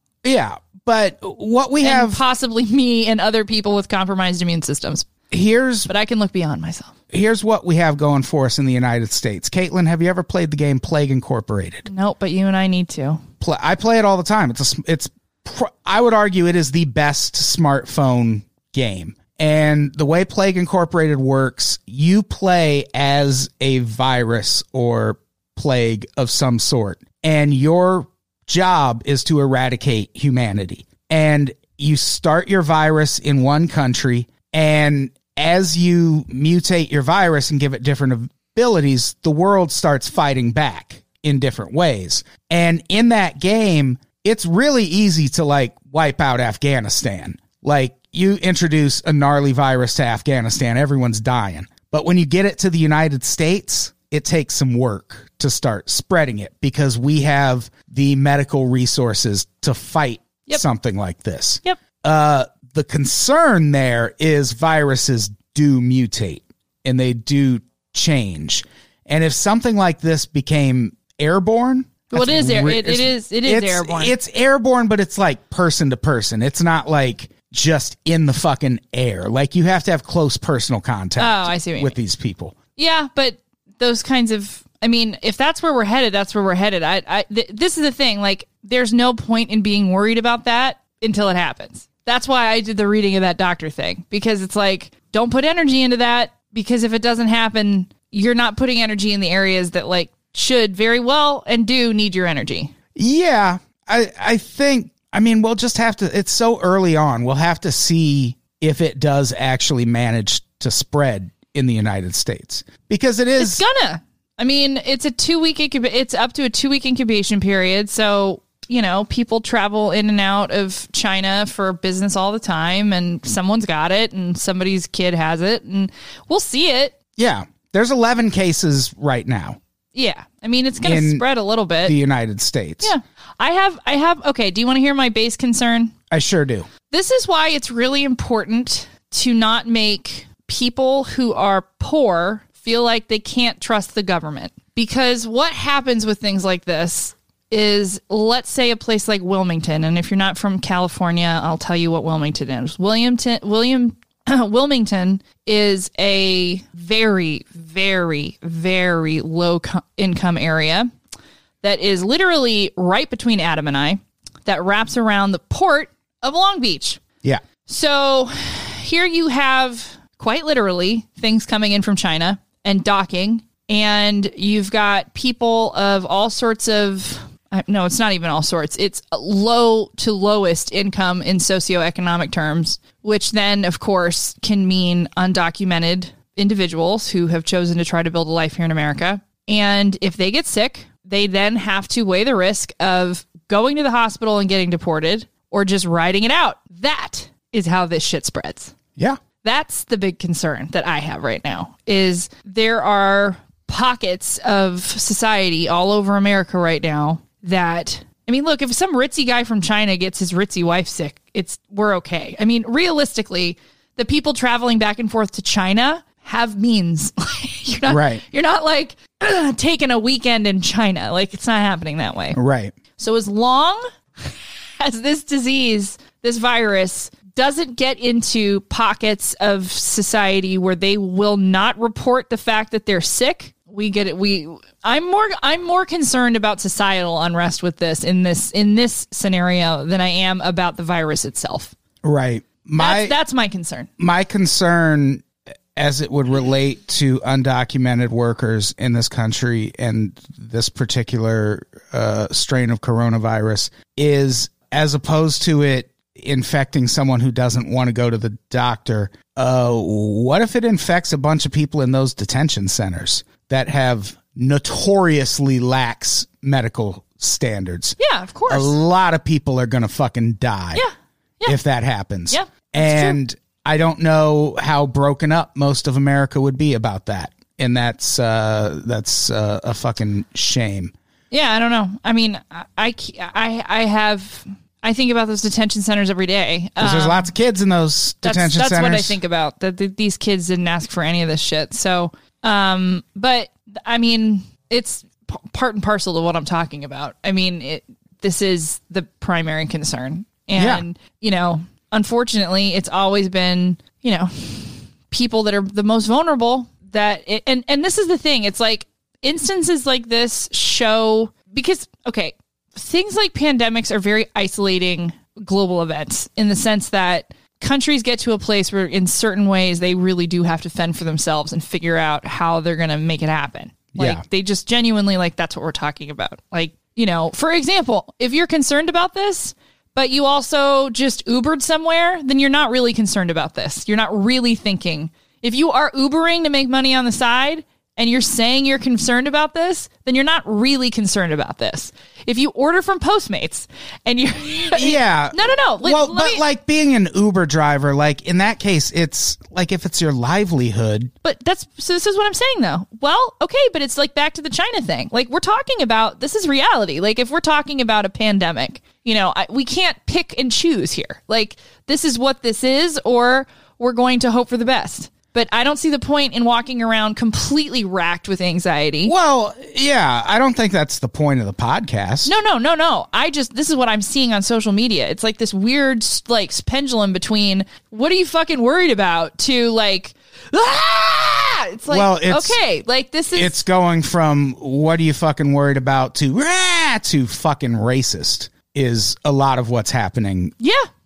Yeah. But what we And have possibly me and other people with compromised immune systems. here's, But I can look beyond myself. here's what we have going for us in the United States. Caitlin, have you ever played the game Plague Incorporated? Nope, but you and I need to. Pla I play it all the time. It's a, sm- it's pr- I would argue it is the best smartphone game. And the way Plague Incorporated works, you play as a virus or plague of some sort, and your job is to eradicate humanity. And you start your virus in one country, and as you mutate your virus and give it different abilities, the world starts fighting back in different ways. And in that game, it's really easy to like wipe out Afghanistan. Like you introduce a gnarly virus to Afghanistan, everyone's dying. But when you get it to the United States, it takes some work to start spreading it because we have the medical resources to fight Yep. something like this. Yep. Uh, the concern there is viruses do mutate and they do change. And if something like this became airborne, Well, it that's is air- re- it- it is- it is it's- airborne. It's airborne, but it's like person to person. It's not like just in the fucking air. Like you have to have close personal contact Oh, I see what you with these people. Yeah, but those kinds of I mean, if that's where we're headed, that's where we're headed. I, I th- this is the thing. Like, there's no point in being worried about that until it happens. That's why I did the reading of that doctor thing because it's like, don't put energy into that because if it doesn't happen, you're not putting energy in the areas that like should very well and do need your energy. Yeah, I I think I mean we'll just have to. It's so early on. We'll have to see if it does actually manage to spread in the United States because it is It's gonna. I mean, it's a two week. Incub- it's up to a two week incubation period. So you know, people travel in and out of China for business all the time, and someone's got it, and somebody's kid has it, and we'll see it. yeah. There's 11 cases right now Yeah, I mean, it's gonna In spread a little bit. the United States. yeah, I have. I have. Okay, do you want to hear my base concern? I sure do. This is why it's really important to not make people who are poor feel like they can't trust the government. Because what happens with things like this is, let's say, a place like Wilmington, and if you're not from California, I'll tell you what Wilmington is. Williamton, William, Wilmington is a very, very, very low co- income area that is literally right between Adam and I that wraps around the port of Long Beach. Yeah. So here you have quite literally things coming in from China and docking, and you've got people of all sorts of I- no, it's not even all sorts. It's low to lowest income in socioeconomic terms, which then, of course, can mean undocumented individuals who have chosen to try to build a life here in America. And if they get sick, they then have to weigh the risk of going to the hospital and getting deported or just riding it out. That is how this shit spreads. Yeah. That's the big concern that I have right now is there are pockets of society all over America right now that I mean, look, if some ritzy guy from China gets his ritzy wife sick, it's we're okay. I mean, realistically, the people traveling back and forth to China have means. you're not Right. you're not like taking a weekend in China. Like it's not happening that way. Right. So as long as this disease, this virus doesn't get into pockets of society where they will not report the fact that they're sick, we get it we I'm more I'm more concerned about societal unrest with this in this in this scenario than I am about the virus itself. Right. That's My that's my concern. my concern as it would relate to undocumented workers in this country and this particular uh, strain of coronavirus is as opposed to it infecting someone who doesn't want to go to the doctor uh, what if it infects a bunch of people in those detention centers that have notoriously lax medical standards Yeah, of course. a lot of people are going to fucking die Yeah. Yeah. if that happens. Yeah, that's true. And I don't know how broken up most of America would be about that. And that's uh, that's uh, a fucking shame. Yeah, I don't know. I mean, I, I c- I- I have I think about those detention centers every day. 'Cause there's lots of kids in those Um, that's, detention that's centers. what I think about. That th- these kids didn't ask for any of this shit. So, um, but I mean, it's p- part and parcel to what I'm talking about. I mean, it, this is the primary concern, and you know, unfortunately, it's always been you know people that are the most vulnerable that it, and and this is the thing it's like instances like this show because okay things like pandemics are very isolating global events in the sense that countries get to a place where in certain ways they really do have to fend for themselves and figure out how they're going to make it happen like Yeah. they just genuinely like that's what we're talking about like you know for example if you're concerned about this but you also just Ubered somewhere, then you're not really concerned about this. You're not really thinking. If you are Ubering to make money on the side and you're saying you're concerned about this, then you're not really concerned about this. If you order from Postmates and you're Yeah. No, no, no. Let- well, let but me- like being an Uber driver, like in that case, it's like if it's your livelihood, But that's so this is what I'm saying though. Well, okay, but it's like back to the China thing. Like we're talking about this is reality. Like if we're talking about a pandemic, you know, I, we can't pick and choose here. Like this is what this is or we're going to hope for the best. But I don't see the point in walking around completely racked with anxiety. well, yeah, I don't think that's the point of the podcast. No, no, no, no. I just this is what I'm seeing on social media. It's like this weird s- like s- pendulum between what are you fucking worried about to like ah! It's like Well, it's- okay, like this is it's going from what are you fucking worried about to "Rah!" to fucking racist is a lot of what's happening yeah.